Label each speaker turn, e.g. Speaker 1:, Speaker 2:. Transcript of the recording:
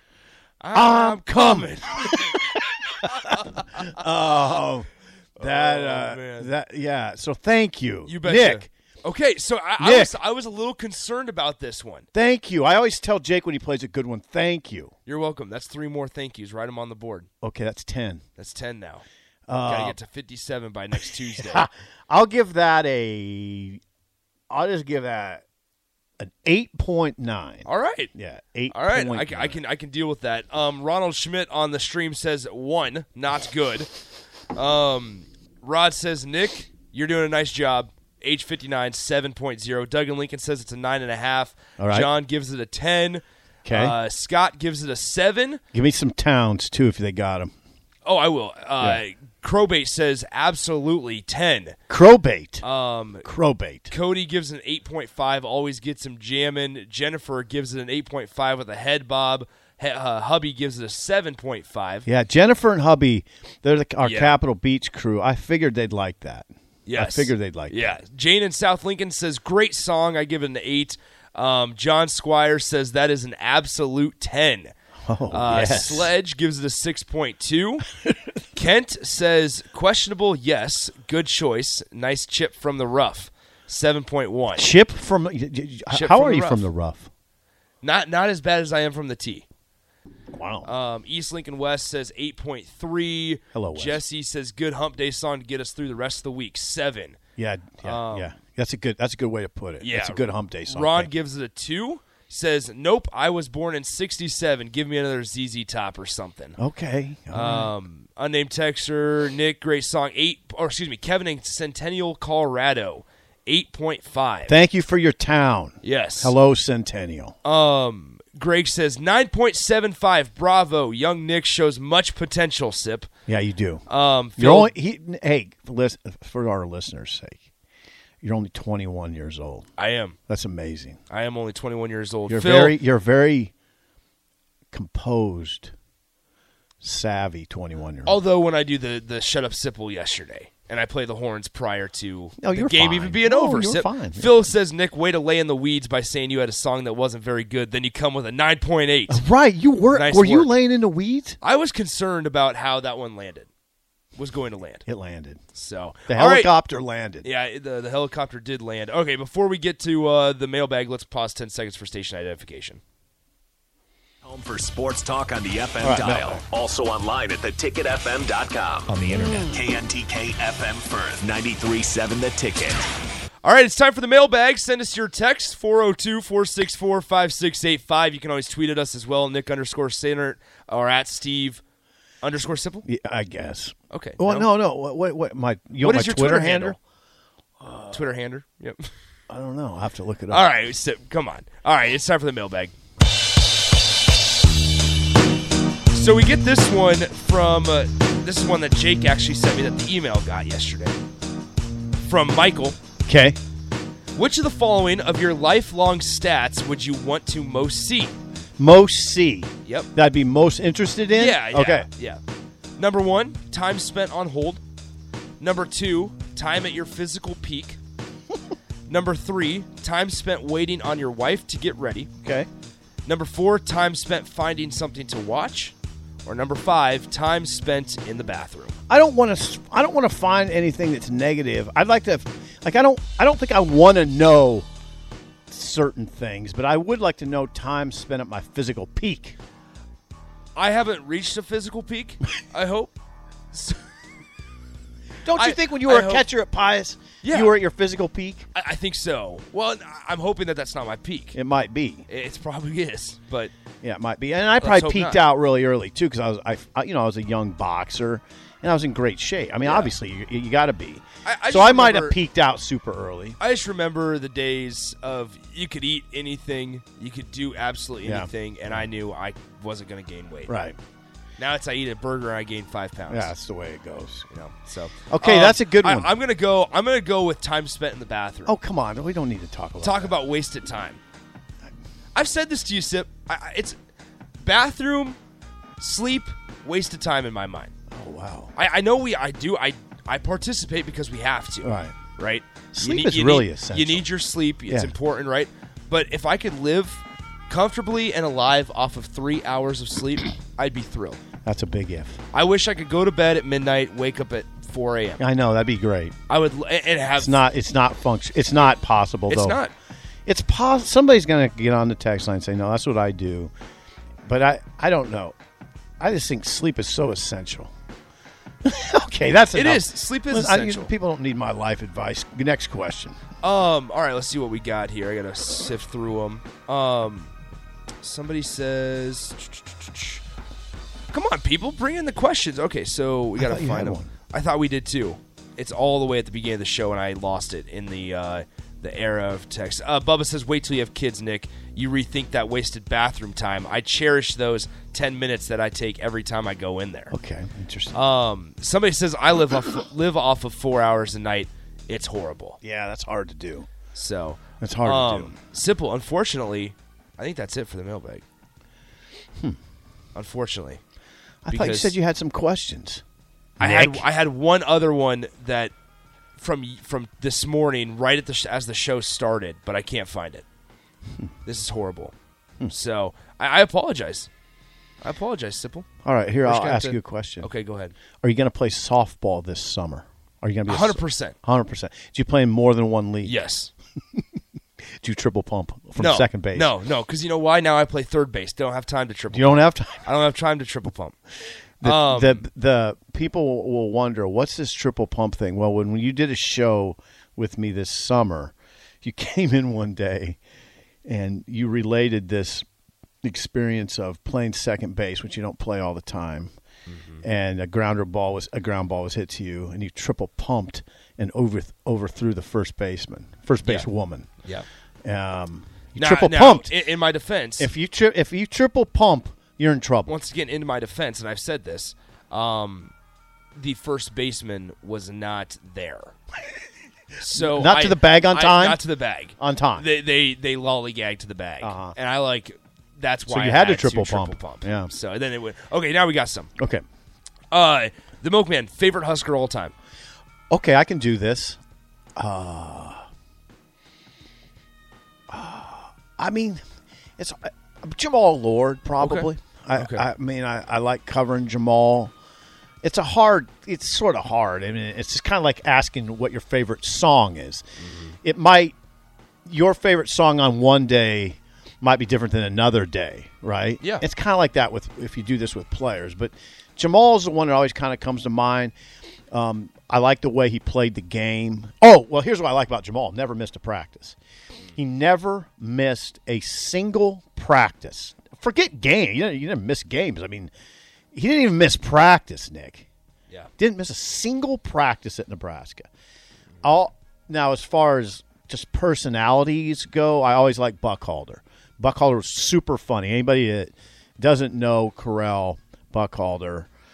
Speaker 1: I'm coming.
Speaker 2: That uh,
Speaker 1: Oh, man.
Speaker 2: that yeah. So thank you,
Speaker 1: You betcha.
Speaker 2: Nick.
Speaker 1: Okay, so I, I
Speaker 2: Nick.
Speaker 1: was I was a little concerned about this one.
Speaker 2: Thank you. I always tell Jake when he plays a good one. Thank you.
Speaker 1: You're welcome. That's three more thank yous. Write them on the board.
Speaker 2: Okay, that's ten.
Speaker 1: That's ten now.
Speaker 2: Uh,
Speaker 1: Gotta get to fifty-seven by next Tuesday.
Speaker 2: I'll give that a. I'll just give that an eight point nine.
Speaker 1: All right.
Speaker 2: Yeah, eight.
Speaker 1: All right, I, c- I can I can deal with that. Um, Ronald Schmidt on the stream says one, not good. Um, Rod says Nick, you're doing a nice job. Age 59, 7.0. Doug and Lincoln says it's a nine and a half.
Speaker 2: All right.
Speaker 1: John gives it a ten.
Speaker 2: 'Kay.
Speaker 1: Uh, Scott gives it a seven.
Speaker 2: Give me some towns too if they got them.
Speaker 1: Oh, I will. Uh, Crowbait says absolutely ten.
Speaker 2: Crowbait.
Speaker 1: Um,
Speaker 2: Crowbait.
Speaker 1: Cody gives an 8.5, always gets him jamming. Jennifer gives it an 8.5 with a head bob. He- uh, hubby gives it a 7.5.
Speaker 2: Yeah, Jennifer and hubby. They're the, our
Speaker 1: Yeah.
Speaker 2: Capitol Beach crew. I figured they'd like that.
Speaker 1: Yes.
Speaker 2: I figured they'd like.
Speaker 1: Yeah. Jane in South Lincoln says, great song. I give it an 8. Um, John Squire says that is an absolute 10.
Speaker 2: Oh,
Speaker 1: Uh,
Speaker 2: yes.
Speaker 1: Sledge gives it a 6.2. Kent says, questionable, yes. Good choice. Nice chip from the rough. 7.1.
Speaker 2: Chip from. y- y- y-
Speaker 1: Chip
Speaker 2: how
Speaker 1: from
Speaker 2: are
Speaker 1: the
Speaker 2: you
Speaker 1: rough.
Speaker 2: from the rough?
Speaker 1: Not, not as bad as I am from the T.
Speaker 2: Wow.
Speaker 1: Um, East Lincoln West says 8.3.
Speaker 2: Hello, West.
Speaker 1: Jesse says good hump day song to get us through the rest of the week. Seven.
Speaker 2: yeah, yeah, yeah. That's a good. That's a good way to put it.
Speaker 1: um, Yeah.
Speaker 2: That's a good hump day song.
Speaker 1: Ron
Speaker 2: Thank-
Speaker 1: gives it a two. Says nope. I was born in '67. Give me another ZZ Top or something.
Speaker 2: Okay. all right.
Speaker 1: Um, unnamed texter Nick, great song. Eight or excuse me, Kevin in Centennial, Colorado, eight point five.
Speaker 2: Thank you for your town.
Speaker 1: yes.
Speaker 2: Hello, Centennial.
Speaker 1: Um, Greg says nine point seven five. Bravo, young Nick shows much potential. Sip.
Speaker 2: yeah, you do.
Speaker 1: Um,
Speaker 2: You're
Speaker 1: Phil-
Speaker 2: only, he, hey, for lis- for our listeners' sake, you're only 21 years old.
Speaker 1: I am.
Speaker 2: That's amazing.
Speaker 1: I am only 21 years old.
Speaker 2: You're
Speaker 1: Phil,
Speaker 2: very, you're very composed, savvy 21 year old.
Speaker 1: although when I do the the shut up sipple yesterday, and I play the horns prior to
Speaker 2: No,
Speaker 1: the
Speaker 2: you're
Speaker 1: game
Speaker 2: fine.
Speaker 1: even being
Speaker 2: No,
Speaker 1: over.
Speaker 2: you're
Speaker 1: Sip-
Speaker 2: fine.
Speaker 1: Phil says, Nick, way to lay in the weeds by saying you had a song that wasn't very good. Then you come with a 9.8.
Speaker 2: Right, you were.
Speaker 1: Oh, Nice
Speaker 2: were you
Speaker 1: work.
Speaker 2: laying in the weeds?
Speaker 1: I was concerned about how that one landed, was going to land.
Speaker 2: It landed.
Speaker 1: So
Speaker 2: The
Speaker 1: all right.
Speaker 2: helicopter landed.
Speaker 1: Yeah, the, the helicopter did land. Okay, before we get to uh, the mailbag, let's pause 10 seconds for station identification.
Speaker 3: Home for sports talk on the FM
Speaker 2: right,
Speaker 3: dial.
Speaker 2: now-
Speaker 3: Also online at theticketfm.com. On the internet. KNTK FM Firth. 93.7 The Ticket.
Speaker 1: All right, it's time for the mailbag. Send us your text, 402 464 5685. You can always tweet at us as well, Nick underscore Sainert or at Steve underscore Simple.
Speaker 2: Yeah, I guess.
Speaker 1: Okay.
Speaker 2: Well, no, no. What? What? what my? You
Speaker 1: What
Speaker 2: want
Speaker 1: is
Speaker 2: my
Speaker 1: your Twitter
Speaker 2: Twitter, handle?
Speaker 1: Twitter hander. Yep.
Speaker 2: I don't know. I will have to look it up.
Speaker 1: All right, Sip, come on. All right, it's time for the mailbag. So we get this one from uh, this is one that Jake actually sent me that the email got yesterday from Michael.
Speaker 2: Okay.
Speaker 1: Which of the following of your lifelong stats would you want to most see?
Speaker 2: Most C.
Speaker 1: Yep.
Speaker 2: That'd be most interested in.
Speaker 1: Yeah, yeah.
Speaker 2: Okay.
Speaker 1: Yeah. Number one, time spent on hold. Number two, time at your physical peak. Number three, time spent waiting on your wife to get ready.
Speaker 2: Okay.
Speaker 1: Number four, time spent finding something to watch. Or number five, time spent in the bathroom.
Speaker 2: I don't want to. I don't want to find anything that's negative. I'd like to. Like I don't. I don't think I want to know certain things, but I would like to know time spent at my physical peak.
Speaker 1: I haven't reached a physical peak, I hope. So-
Speaker 2: Don't you
Speaker 1: I-
Speaker 2: think when you
Speaker 1: I
Speaker 2: were a
Speaker 1: hope-
Speaker 2: catcher at Pius,
Speaker 1: Yeah.
Speaker 2: you were at your physical peak?
Speaker 1: I, I think so. Well, I- I'm hoping that that's not my peak.
Speaker 2: It might be.
Speaker 1: It's probably is, but
Speaker 2: Yeah, it might be. And I
Speaker 1: hope
Speaker 2: probably peaked
Speaker 1: not.
Speaker 2: out really early too because I was, I, I- you know, I was a young boxer and I was in great shape. I mean, obviously, you, you got to be.
Speaker 1: I- I
Speaker 2: so
Speaker 1: just
Speaker 2: I might have
Speaker 1: remember-
Speaker 2: peaked out super early.
Speaker 1: I just remember the days of you could eat anything, you could do absolutely
Speaker 2: Yeah.
Speaker 1: anything, and I knew I wasn't going to gain weight.
Speaker 2: Right.
Speaker 1: Now it's I eat a burger and I gain five pounds.
Speaker 2: Yeah, that's the way it goes.
Speaker 1: You know, so Um,
Speaker 2: Okay, that's a good
Speaker 1: I-
Speaker 2: one.
Speaker 1: I'm gonna go. I'm gonna go with time spent in the bathroom.
Speaker 2: Oh come on, we don't need to talk about
Speaker 1: talk
Speaker 2: that.
Speaker 1: about wasted time. I've said this to you, Sip. I- I, it's bathroom, sleep, wasted time in my mind.
Speaker 2: Oh wow.
Speaker 1: I, I know we, I do, I, I participate because we have to.
Speaker 2: Right.
Speaker 1: Right. You
Speaker 2: Sleep
Speaker 1: need-
Speaker 2: is
Speaker 1: you
Speaker 2: really
Speaker 1: need,
Speaker 2: essential.
Speaker 1: You need your sleep. It's
Speaker 2: Yeah.
Speaker 1: important, right? But if I could live comfortably and alive off of three hours of sleep, I'd be thrilled.
Speaker 2: That's a big if.
Speaker 1: I wish I could go to bed at midnight, wake up at 4 a.m.
Speaker 2: I know that'd be great.
Speaker 1: I would, l- and have
Speaker 2: It's not. It's not function. It's not possible.
Speaker 1: It's
Speaker 2: though.
Speaker 1: not.
Speaker 2: It's possible. Somebody's gonna get on the text line and say, "No, that's what I do," but I. I don't know. I just think sleep is so essential. okay, that's
Speaker 1: It
Speaker 2: enough.
Speaker 1: is. Sleep is
Speaker 2: Listen, I- you-
Speaker 1: essential.
Speaker 2: people don't need my life advice. Next question.
Speaker 1: Um. All right. Let's see what we got here. I gotta sift through them. Um. Somebody says, "Come on, people, bring in the questions." Okay, so we gotta
Speaker 2: thought you
Speaker 1: find
Speaker 2: had
Speaker 1: them.
Speaker 2: one.
Speaker 1: I thought we did too. It's all the way at the beginning of the show, and I lost it in the uh, the era of text. Uh, Bubba says, "Wait till you have kids, Nick. You rethink that wasted bathroom time. I cherish those ten minutes that I take every time I go in there."
Speaker 2: Okay, interesting.
Speaker 1: Um. Somebody says, "I live off live off of four hours a night. It's horrible."
Speaker 2: yeah, that's hard to do.
Speaker 1: So um,
Speaker 2: That's hard to do.
Speaker 1: Simple. Unfortunately, I think that's it for the mailbag. Unfortunately,
Speaker 2: I thought you
Speaker 1: because-
Speaker 2: said you had some questions.
Speaker 1: I had
Speaker 2: Nick?
Speaker 1: I had one other one that from from this morning, right at the sh- as the show started, but I can't find it. This is horrible. So I, I apologize. I apologize, Simple.
Speaker 2: All right, here
Speaker 1: We're just
Speaker 2: I'll
Speaker 1: gonna have
Speaker 2: ask
Speaker 1: to-
Speaker 2: you a question.
Speaker 1: Okay, go ahead.
Speaker 2: Are you going to play softball this summer? Are you going to be a-
Speaker 1: 100%.
Speaker 2: 100%. Do you play in more than one league?
Speaker 1: Yes.
Speaker 2: Do you triple pump from
Speaker 1: no.
Speaker 2: second base?
Speaker 1: No, no, because you know why? Now I play third base. Don't have time to triple.
Speaker 2: You don't have time.
Speaker 1: I don't have time to triple pump.
Speaker 2: The,
Speaker 1: Um,
Speaker 2: the the people will wonder what's this triple pump thing. Well, when you did a show with me this summer, you came in one day and you related this experience of playing second base, which you don't play all the time,
Speaker 1: Mm-hmm.
Speaker 2: and a grounder ball was a ground ball was hit to you, and you triple pumped and over overthrew the first baseman, first base woman.
Speaker 1: Yeah.
Speaker 2: Um, you
Speaker 1: Now-
Speaker 2: triple
Speaker 1: now,
Speaker 2: pumped.
Speaker 1: In, in my defense,
Speaker 2: if you tri- if you triple pump, you're in trouble.
Speaker 1: once again into my defense, and I've said this, um, the first baseman was not there. So
Speaker 2: Not to
Speaker 1: I-
Speaker 2: the bag on
Speaker 1: I-
Speaker 2: time?
Speaker 1: not to the bag
Speaker 2: On time.
Speaker 1: They they they lollygagged to the bag,
Speaker 2: Uh-huh.
Speaker 1: and I like that's why
Speaker 2: you
Speaker 1: I
Speaker 2: had to triple
Speaker 1: triple
Speaker 2: pump. Yeah.
Speaker 1: So then it went okay. Now we got some.
Speaker 2: Okay.
Speaker 1: Uh, the milkman favorite Husker all time.
Speaker 2: okay, I can do this. Uh, uh, I mean, it's uh, Jamal Lord probably. I,
Speaker 1: Okay.
Speaker 2: I mean, I, I like covering Jamal. It's a hard. It's sort of hard. I mean, it's just kind of like asking what your favorite song is.
Speaker 1: Mm-hmm.
Speaker 2: It might your favorite song on one day might be different than another day, right?
Speaker 1: Yeah.
Speaker 2: It's kind of like that with if you do this with players, but Jamal's the one that always kind of comes to mind. Um, I like the way he played the game. Oh, well, here's what I like about Jamal: never missed a practice. He never missed a single practice. Forget game. You didn't, you didn't miss games. I mean, he didn't even miss practice, Nick
Speaker 1: Yeah.
Speaker 2: didn't miss a single practice at Nebraska. All now as far as just personalities go, I always like Buckhalter. Buckhalter was super funny. Anybody that doesn't know Corral Buckhalter,